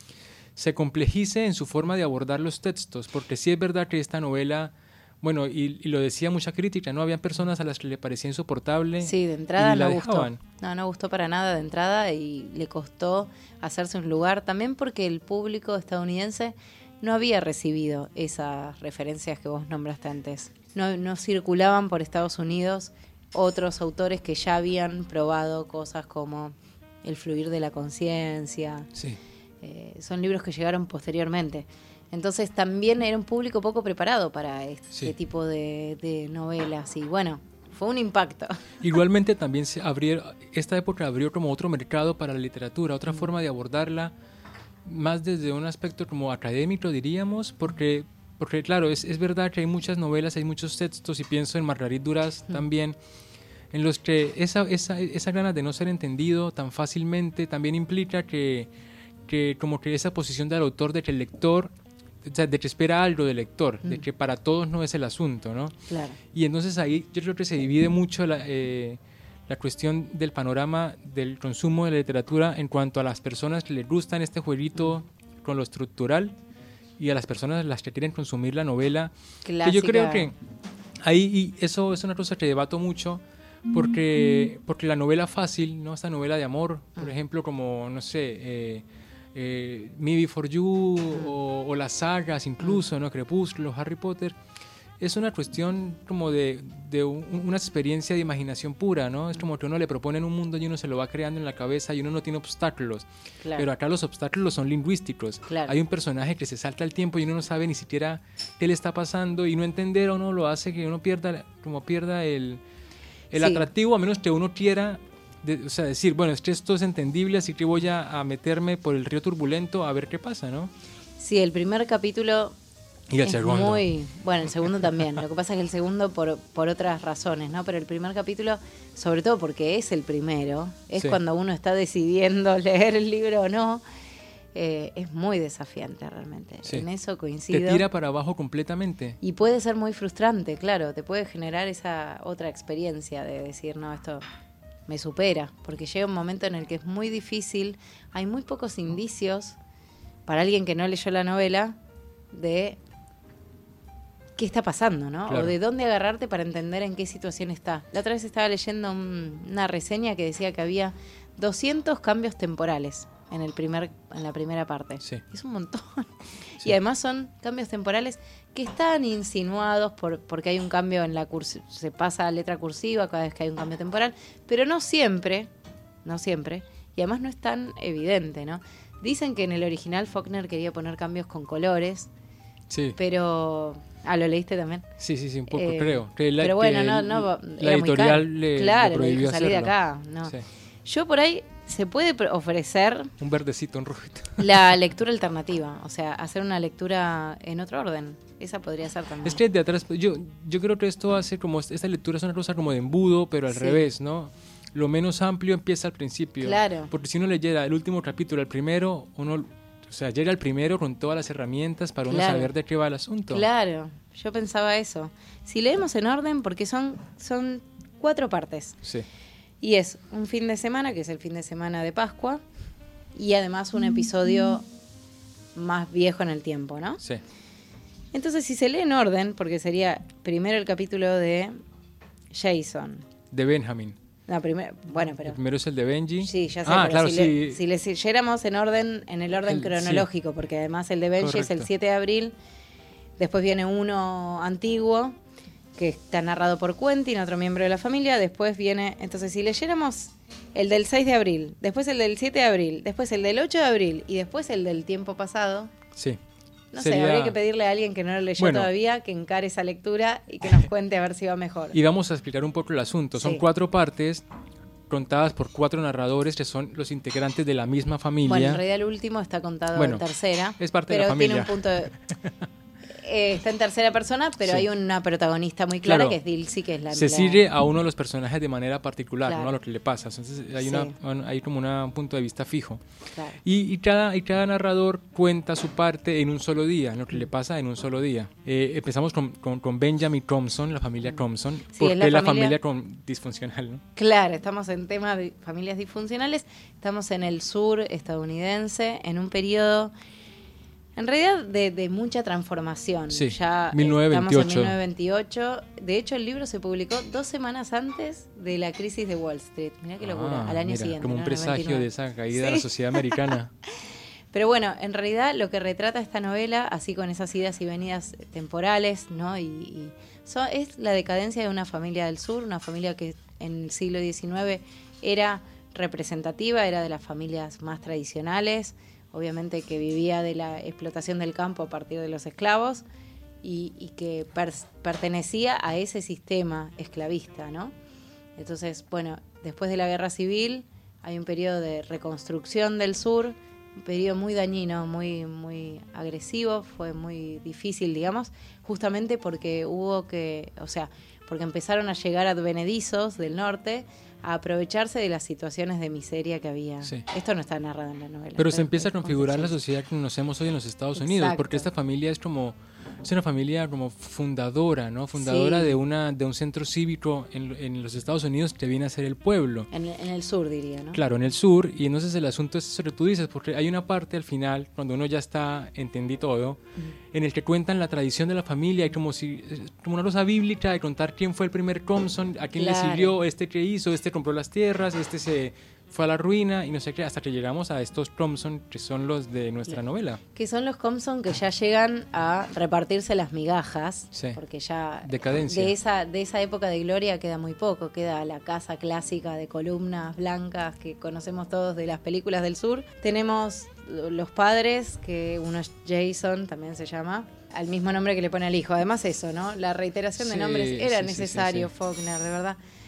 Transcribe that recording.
se complejice en su forma de abordar los textos, porque sí es verdad que esta novela, bueno, y, y lo decía mucha crítica, ¿no? Habían personas a las que le parecía insoportable. Sí, de entrada y la no gustó. No, no gustó para nada de entrada y le costó hacerse un lugar también porque el público estadounidense no había recibido esas referencias que vos nombraste antes. No, no circulaban por Estados Unidos otros autores que ya habían probado cosas como el fluir de la conciencia. Sí. Eh, son libros que llegaron posteriormente. Entonces también era un público poco preparado para este Sí. tipo de, de novelas. Y bueno, fue un impacto. Igualmente también se abrió, esta época abrió como otro mercado para la literatura, otra forma de abordarla, más desde un aspecto como académico, diríamos, porque, porque claro, es, es verdad que hay muchas novelas, hay muchos textos, y pienso en Margarit Duras también, en los que esa, esa, esa ganas de no ser entendido tan fácilmente también implica que, que como que esa posición del autor de que el lector, o sea, de que espera algo del lector, de que para todos no es el asunto, ¿no? Claro. Y entonces ahí yo creo que se divide mucho la, eh, la cuestión del panorama del consumo de la literatura en cuanto a las personas que les gustan este jueguito con lo estructural y a las personas las que quieren consumir la novela. Que yo creo Clásica. que ahí y eso es una cosa que debato mucho porque, porque la novela fácil, ¿no? esta novela de amor, por ejemplo, como, no sé, eh, eh, Me Before You o, o las sagas incluso, ¿no? Crepúsculo, Harry Potter, es una cuestión como de, de un- una experiencia de imaginación pura, ¿no? Es como que uno le proponen un mundo y uno se lo va creando en la cabeza y uno no tiene obstáculos. Claro. Pero acá los obstáculos son lingüísticos. Claro. Hay un personaje que se salta el tiempo y uno no sabe ni siquiera qué le está pasando y no entender o no lo hace que uno pierda, como pierda el, el Sí. atractivo a menos que uno quiera, de- o sea, decir, bueno, es que esto es entendible, así que voy a, a meterme por el río turbulento a ver qué pasa, ¿no? Sí, el primer capítulo Y el es segundo. muy... Bueno, el segundo también. Lo que pasa es que el segundo por, por otras razones, ¿no? Pero el primer capítulo, sobre todo porque es el primero, es Sí. cuando uno está decidiendo leer el libro o no, eh, es muy desafiante realmente. Sí. En eso Te coincido. tira para abajo completamente. Y puede ser muy frustrante, claro, te puede generar esa otra experiencia de decir, no, esto me supera, porque llega un momento en el que es muy difícil, hay muy pocos indicios para alguien que no leyó la novela de qué está pasando, ¿no? Claro. O de dónde agarrarte para entender en qué situación está. La otra vez estaba leyendo un- una reseña que decía que había 200 cambios temporales en, el primer, en la primera parte. Sí. Es un montón. Sí. Y además son cambios temporales que están insinuados por, porque hay un cambio en la cursiva, se pasa a letra cursiva cada vez que hay un cambio temporal, pero no siempre, no siempre, y además no es tan evidente, ¿no? Dicen que en el original Faulkner quería poner cambios con colores, Sí, pero... Ah, ¿lo leíste también? sí, sí, sí, un poco Eh, creo. Que la- pero bueno, no, no, la editorial le, le claro, le prohibió dijo, salí de acá. No. Sí. Yo por ahí se puede ofrecer Un verdecito, un rojito. la lectura alternativa, o sea, hacer una lectura en otro orden. Esa podría ser también. Es que de atrás, yo, yo creo que esto hace como, esta lectura es una cosa como de embudo, pero al Sí. revés, ¿no? Lo menos amplio empieza al principio. Claro. Porque si uno leyera el último capítulo, el primero, uno, o sea, llega el primero con todas las herramientas para uno Claro. saber de qué va el asunto. Claro, yo pensaba eso. Si leemos en orden, porque son, son cuatro partes. Sí, Y es un fin de semana, que es el fin de semana de Pascua, y además un episodio más viejo en el tiempo, ¿no? sí, Entonces, si se lee en orden, porque sería primero el capítulo de Jason. de Benjamin. No, primero, bueno, El pero... primero es el de Benji. Sí, ya sé, Ah, pero claro, si, sí. le- si le siguiéramos en orden, en el orden El- sí. cronológico, porque además el de Benji es el Correcto. 7 de abril, después viene uno antiguo, que está narrado por Quentin, otro miembro de la familia, después viene, entonces si leyéramos el del 6 de abril, después el del 7 de abril, después el del 8 de abril y después el del tiempo pasado, Sí. no sé, habría que pedirle a alguien que no lo leyó Bueno. todavía que encare esa lectura y que nos cuente a ver si va mejor. Y vamos a explicar un poco el asunto. Son Sí. cuatro partes contadas por cuatro narradores que son los integrantes de la misma familia. Bueno, en realidad el último está contado Bueno, en tercera. es parte de la pero tiene un familia. punto de- Eh, está en tercera persona, pero Sí. hay una protagonista muy clara Claro. que es Dilsey, que es la se la- sigue a uno de los personajes de manera particular, Claro. ¿no? A lo que le pasa. Entonces hay, Sí. una, un- hay como una- un punto de vista fijo. Claro. Y, y cada, y cada narrador cuenta su parte en un solo día, lo que le pasa en un solo día. Eh, empezamos con, con- con Benjamin Thompson, la familia Thompson, Sí, porque es la la, familia- familia con, disfuncional, ¿no? Claro, estamos en tema de familias disfuncionales, estamos en el sur estadounidense, en un periodo, en realidad, de, de mucha transformación. Sí, ya eh, 1928. estamos en 1928. De hecho, el libro se publicó dos semanas antes de la crisis de Wall Street. Mirá qué locura, Ah, al año mira, siguiente. Como un ¿no? presagio 99. de esa caída de la sociedad americana. Pero bueno, en realidad lo que retrata esta novela, así con esas idas y venidas temporales, ¿no? Y, y so- es la decadencia de una familia del sur, una familia que en el siglo XIX era representativa, era de las familias más tradicionales, obviamente que vivía de la explotación del campo a partir de los esclavos y, que pertenecía a ese sistema esclavista, ¿no? Entonces, bueno, después de la guerra civil hay un periodo de reconstrucción del sur, un periodo muy dañino, muy, muy agresivo, fue muy difícil, digamos, justamente porque hubo que, o sea, porque empezaron a llegar advenedizos del norte a aprovecharse de las situaciones de miseria que había. Esto no está narrado en la novela. Pero, se empieza a configurar la sociedad que conocemos hoy en los Estados Unidos, porque esta familia es como es una familia como fundadora, ¿no? Fundadora de una de un centro cívico en, en, los Estados Unidos que viene a ser el pueblo. En, el sur, diría, ¿no? Claro, en el sur. Y entonces el asunto es eso que tú dices, porque hay una parte al final, cuando uno ya está, entendí todo, en el que cuentan la tradición de la familia, y como si, como una cosa bíblica de contar quién fue el primer Thompson, a quién le sirvió, este que hizo, este compró las tierras, este se fue a la ruina y no sé qué, hasta que llegamos a estos Thompson, que son los de nuestra novela. Que son los Thompson que ya llegan a repartirse las migajas, porque ya Decadencia. de esa de esa época de gloria queda muy poco, queda la casa clásica de columnas blancas que conocemos todos de las películas del sur. Tenemos los padres, que uno es Jason, también se llama, al mismo nombre que le pone al hijo. Además eso, ¿no? La reiteración de nombres era necesario, Faulkner, de verdad.